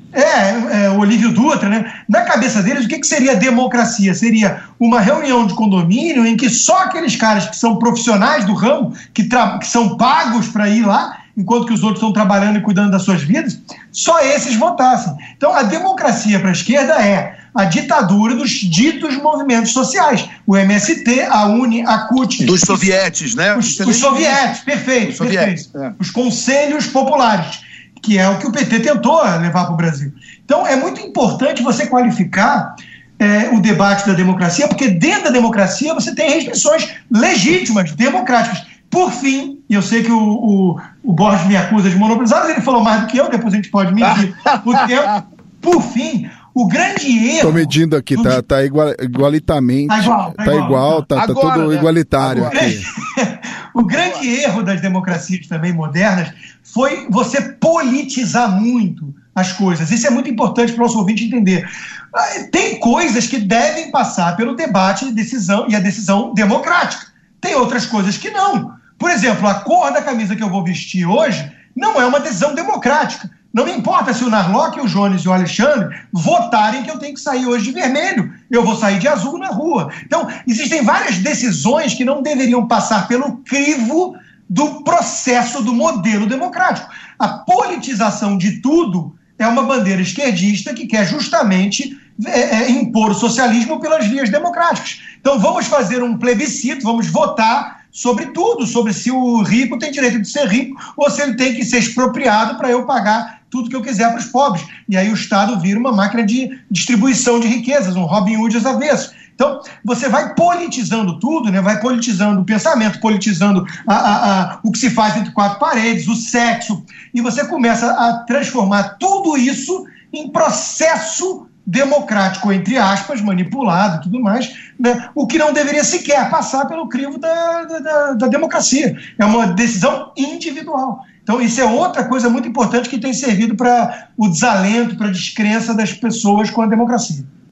É, é, o Olívio Dutra, né? Na cabeça deles, o que, que seria democracia? Seria uma reunião de condomínio em que só aqueles caras que são profissionais do ramo, que, que são pagos para ir lá, enquanto que os outros estão trabalhando e cuidando das suas vidas, só esses votassem. Então, a democracia para a esquerda é a ditadura dos ditos movimentos sociais. O MST, a UNE, a CUT. Dos sovietes, né? Os, os sovietes, perfeito. Os, sovietes, perfeito. É. os conselhos populares, que é o que o PT tentou levar para o Brasil. Então, é muito importante você qualificar é, o debate da democracia, porque dentro da democracia você tem restrições legítimas, democráticas. Por fim, e eu sei que o, o, o Borges me acusa de monopolizar, mas ele falou mais do que eu, depois a gente pode medir o tempo. Por fim, o grande erro. Estou medindo aqui, do... tá, tá igual, igualitamente. Tá igual, tá, tá igual, igual tá, tá, tudo né? igualitário Agora. aqui. o grande erro das democracias também modernas foi você politizar muito as coisas. Isso é muito importante para o nosso ouvinte entender. Ah, tem coisas que devem passar pelo debate e decisão e a decisão democrática. Tem outras coisas que não. Por exemplo, a cor da camisa que eu vou vestir hoje não é uma decisão democrática. Não me importa se o Narlock, o Jones e o Alexandre votarem que eu tenho que sair hoje de vermelho. Eu vou sair de azul na rua. Então, existem várias decisões que não deveriam passar pelo crivo do processo do modelo democrático. A politização de tudo é uma bandeira esquerdista que quer justamente é, é, impor o socialismo pelas vias democráticas. Então, vamos fazer um plebiscito, vamos votar sobre tudo, sobre se o rico tem direito de ser rico ou se ele tem que ser expropriado para eu pagar tudo que eu quiser para os pobres. E aí o Estado vira uma máquina de distribuição de riquezas, um Robin Hood às avessas. Então, você vai politizando tudo, né? vai politizando o pensamento, politizando a, a, a, o que se faz entre quatro paredes, o sexo, e você começa a transformar tudo isso em processo democrático, entre aspas, manipulado e tudo mais, né, o que não deveria sequer passar pelo crivo da, da, da, democracia. É uma decisão individual. Então, isso é outra coisa muito importante que tem servido para o desalento, para a descrença das pessoas com a democracia.